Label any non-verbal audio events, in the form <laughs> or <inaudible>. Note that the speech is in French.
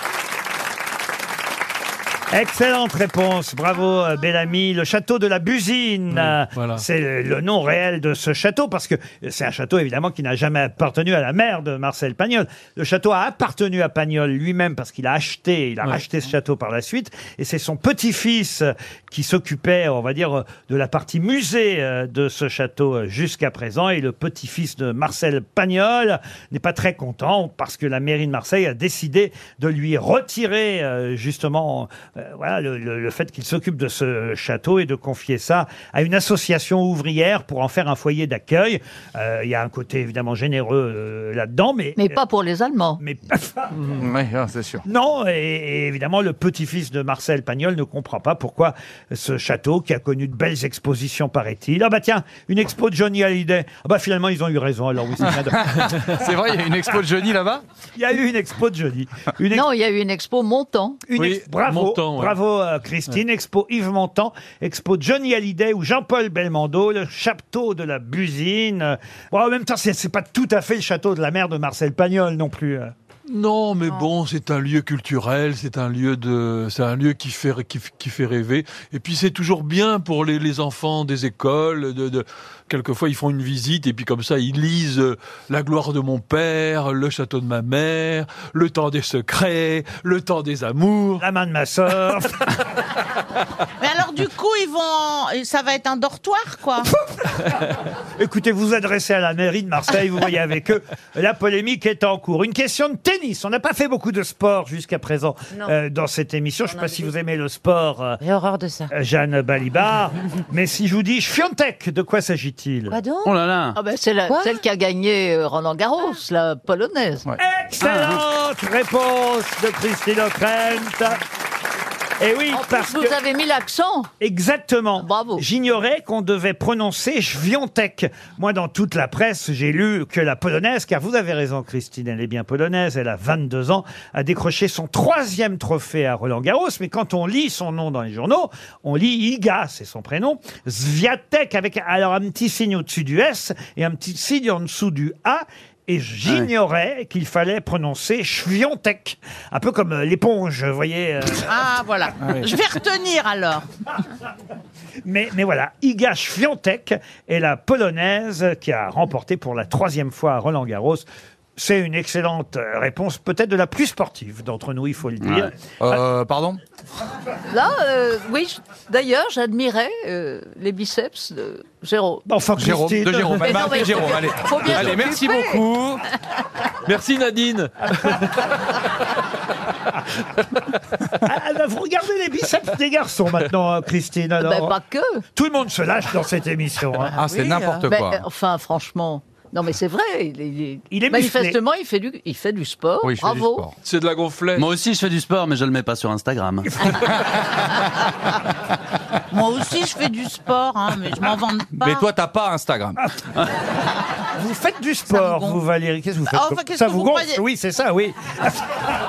Excellente réponse, bravo euh, Bellamy. Le château de la Busine, euh, c'est le- le nom réel de ce château parce que c'est un château évidemment qui n'a jamais appartenu à la mère de Marcel Pagnol. Le château a appartenu à Pagnol lui-même parce qu'il a acheté, il a racheté ce château par la suite et c'est son petit-fils euh, qui s'occupait, on va dire, euh, de la partie musée euh, de ce château euh, jusqu'à présent et le petit-fils de Marcel Pagnol n'est pas très content parce que la mairie de Marseille a décidé de lui retirer euh, justement euh, voilà, le, le- le fait qu'il s'occupe de ce château et de confier ça à une association ouvrière pour en faire un foyer d'accueil. Euh, Il y a un côté évidemment généreux euh, là-dedans, mais... Mais pas pour les Allemands. Mais <laughs> Oui, ah, c'est sûr. Non, et, et évidemment, le petit-fils de Marcel Pagnol ne comprend pas pourquoi ce château, qui a connu de belles expositions, paraît-il. Ah bah tiens, une expo de Johnny Hallyday. Ah bah finalement, ils ont eu raison, alors oui, c'est bien de- <laughs> C'est vrai, il y a une expo de Johnny là-bas Il y a eu une expo de Johnny. Une ex- Non, il y a eu une expo montant. une ex- bravo, bravo euh, Christine. Expo Yves Montand, expo Johnny Hallyday ou Jean-Paul Belmondo, le château de la Busine. Euh, Bon, en même temps, c'est c'est pas tout à fait le château de la mère de Marcel Pagnol non plus. euh. Non, mais bon, c'est un lieu culturel, c'est un lieu de, c'est un lieu qui fait qui, qui fait rêver. Et puis c'est toujours bien pour les, les enfants des écoles. De, de- quelquefois ils font une visite et puis comme ça ils lisent euh, La gloire de mon père, Le château de ma mère, Le temps des secrets, Le temps des amours, La main de ma <laughs> sœur. Mais alors du coup, ils vont. Ça va être un dortoir, <laughs> quoi. Écoutez, vous vous adressez à la mairie de Marseille, vous voyez avec eux, la polémique est en cours. Une question de tennis. On n'a pas fait beaucoup de sport jusqu'à présent Non. euh, dans cette émission. Je ne sais pas si vous aimez le sport. euh, J'ai horreur de ça. euh, Jeanne <laughs> Balibar. Mais si je vous dis Fiontech, de quoi s'agit-il Quoi donc Oh là là Ah ben, c'est la- Quoi Ah. celle qui a gagné euh, Roland Garros, la polonaise. Excellente Ah. réponse de Christine O'Krent. Et Eh oui, parce vous que... avez mis l'accent. Exactement. Bravo. J'ignorais qu'on devait prononcer Jviontek. Moi, dans toute la presse, j'ai lu que la polonaise, car vous avez raison, Christine, elle est bien polonaise, elle a 22 ans, a décroché son troisième trophée à Roland Garros. Mais quand on lit son nom dans les journaux, on lit Iga, c'est son prénom, Zviatek, avec alors un petit signe au-dessus du S et un petit signe en dessous du A. Et j'ignorais qu'il fallait prononcer Jviontek. Un peu comme euh, l'éponge, vous voyez. euh. Ah voilà. Ah oui. Je vais <laughs> retenir alors. Mais, mais voilà, Iga Świątek est la Polonaise qui a remporté pour la troisième fois à Roland Garros. C'est une excellente euh, réponse, peut-être de la plus sportive d'entre nous, il faut le dire. pardon Là, euh, oui, je- d'ailleurs, j'admirais euh, les biceps de Jérôme. Enfin, Jérôme, de Jérôme. Elle m'a Mais Bah, non, appelé mais- Jérôme, allez. faut bien Allez, s'occuper. merci beaucoup. Merci <laughs> Nadine. Ah, bah, vous regardez les biceps des garçons maintenant, hein, Christine. Ah, Alors, bah, Ben, pas que. Tout le monde se lâche dans cette émission. hein. Oui, euh, ben, euh, enfin, franchement. Non, mais c'est vrai. Il, il- Il est manifestement, il fait du, il fait du sport. Oh, Bravo. C'est de la gonflette. Moi aussi, je fais du sport, mais je le mets pas sur Instagram. Ah. Moi aussi, je fais du sport, hein, mais je m'en vante pas. Mais toi, t'as pas Instagram. Ah. <laughs> Bah, Vous faites du sport, vous, Valérie. Qu'est-ce que vous faites Ah, enfin, qu'est-ce Ça que vous vous gonfle croyez Oui, c'est ça, oui.